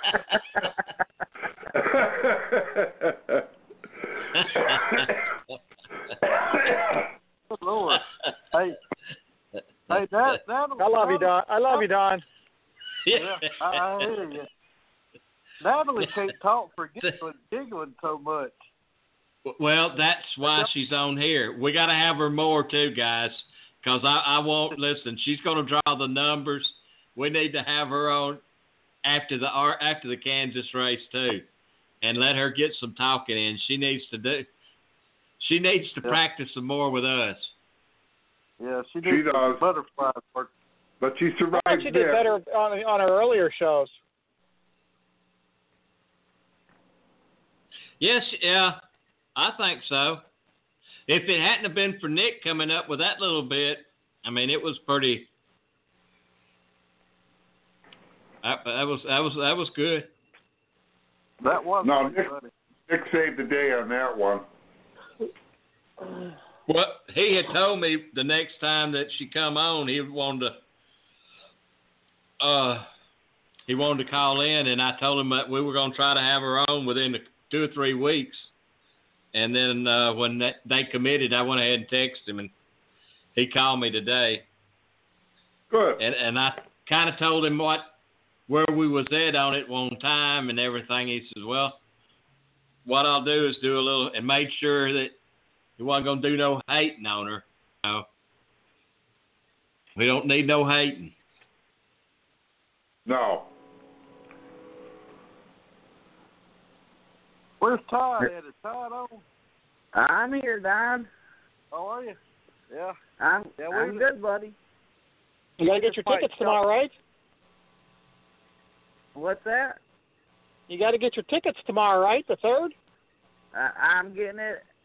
Lord. hey, hey, that that'll. I love you, Don. I love you, Don. Yeah, I, I hear you. Natalie can't talk for giggling, giggling so much. Well, that's why she's on here. We got to have her more too, guys, because I, I won't listen. She's going to draw the numbers. We need to have her on after the ar- after the Kansas race too, and let her get some talking in. She needs to do. She needs to Yeah. practice some more with us. Yeah, she She did some does. butterfly work. But she I survived thought she did that. better on on her earlier shows. Yes, yeah, I think so. If it hadn't have been for Nick coming up with that little bit, I mean, it was pretty. That, that was that was that was good. That was No, Nick- Nick saved the day on that one. Well, he had told me the next time that she come on, he wanted to. Uh, he wanted to call in, and I told him that we were going to try to have her on within two or three weeks. And then uh, when that, they committed, I went ahead and texted him, and he called me today. Good. And and I kind of told him what where we was at on it one time and everything. He says, "Well, what I'll do is do a little and made sure that he wasn't gonna do no hating on her. No, we don't need no hating. No. Where's Todd at? Is Todd on? I'm here, Don. How are you? Yeah. I'm Yeah, we I'm was- good, buddy. You gotta get your tickets tomorrow, right? What's that? You got to get your tickets tomorrow, right? The third. Uh, I'm getting it.